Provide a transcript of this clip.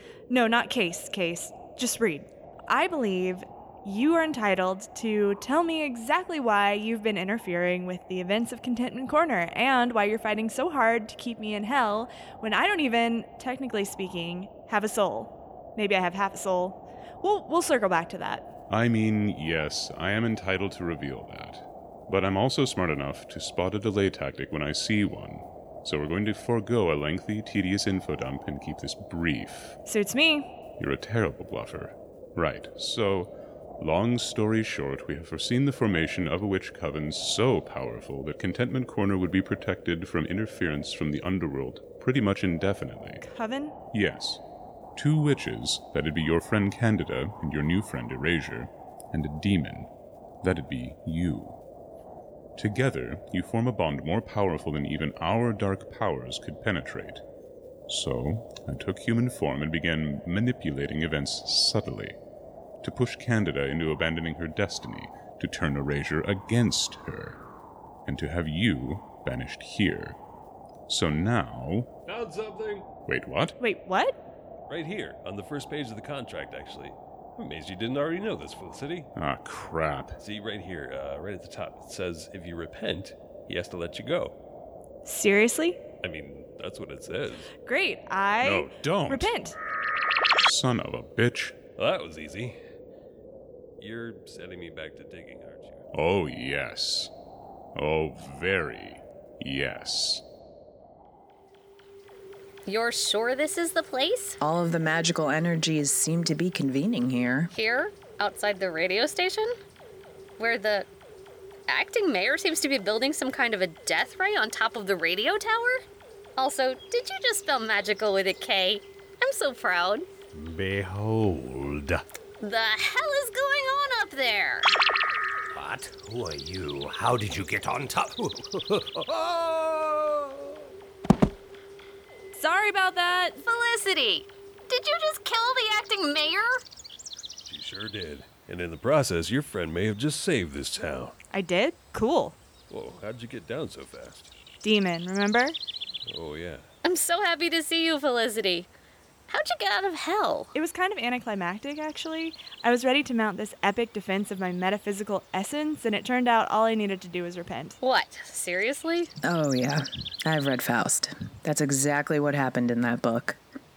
No, not case, case. Just read. I believe you are entitled to tell me exactly why you've been interfering with the events of Contentment Corner and why you're fighting so hard to keep me in hell when I don't even, technically speaking, have a soul. Maybe I have half a soul. We'll, we'll circle back to that. I mean, yes, I am entitled to reveal that. But I'm also smart enough to spot a delay tactic when I see one. So we're going to forego a lengthy, tedious info dump and keep this brief. Suits me. You're a terrible bluffer. Right, so, long story short, we have foreseen the formation of a witch coven so powerful that Contentment Corner would be protected from interference from the underworld pretty much indefinitely. Coven? Yes. Two witches, that'd be your friend Candida and your new friend Erasure, and a demon, that'd be you. Together, you form a bond more powerful than even our dark powers could penetrate. So, I took human form and began manipulating events subtly to push Candida into abandoning her destiny, to turn Erasure against her, and to have you banished here. So now. Found something. Wait, what? Wait, what? Right here, on the first page of the contract, actually. I'm amazed you didn't already know this, Felicity. Ah, crap. See, right here, uh, right at the top, it says if you repent, he has to let you go. Seriously? I mean, that's what it says. Great. I. No, don't. Repent. Son of a bitch. Well, that was easy. You're sending me back to digging, aren't you? Oh, yes. Oh, very yes. You're sure this is the place? All of the magical energies seem to be convening here. Here? Outside the radio station? Where the acting mayor seems to be building some kind of a death ray on top of the radio tower? Also, did you just spell magical with a K? I'm so proud. Behold. The hell is going on up there? What? Who are you? How did you get on top? Oh. Sorry about that. Felicity, did you just kill the acting mayor? You sure did. And in the process, your friend may have just saved this town. I did? Cool. Whoa, how'd you get down so fast? Demon, remember? Oh, yeah. I'm so happy to see you, Felicity. How'd you get out of hell? It was kind of anticlimactic, actually. I was ready to mount this epic defense of my metaphysical essence, and it turned out all I needed to do was repent. What? Seriously? Oh, yeah. I've read Faust. That's exactly what happened in that book.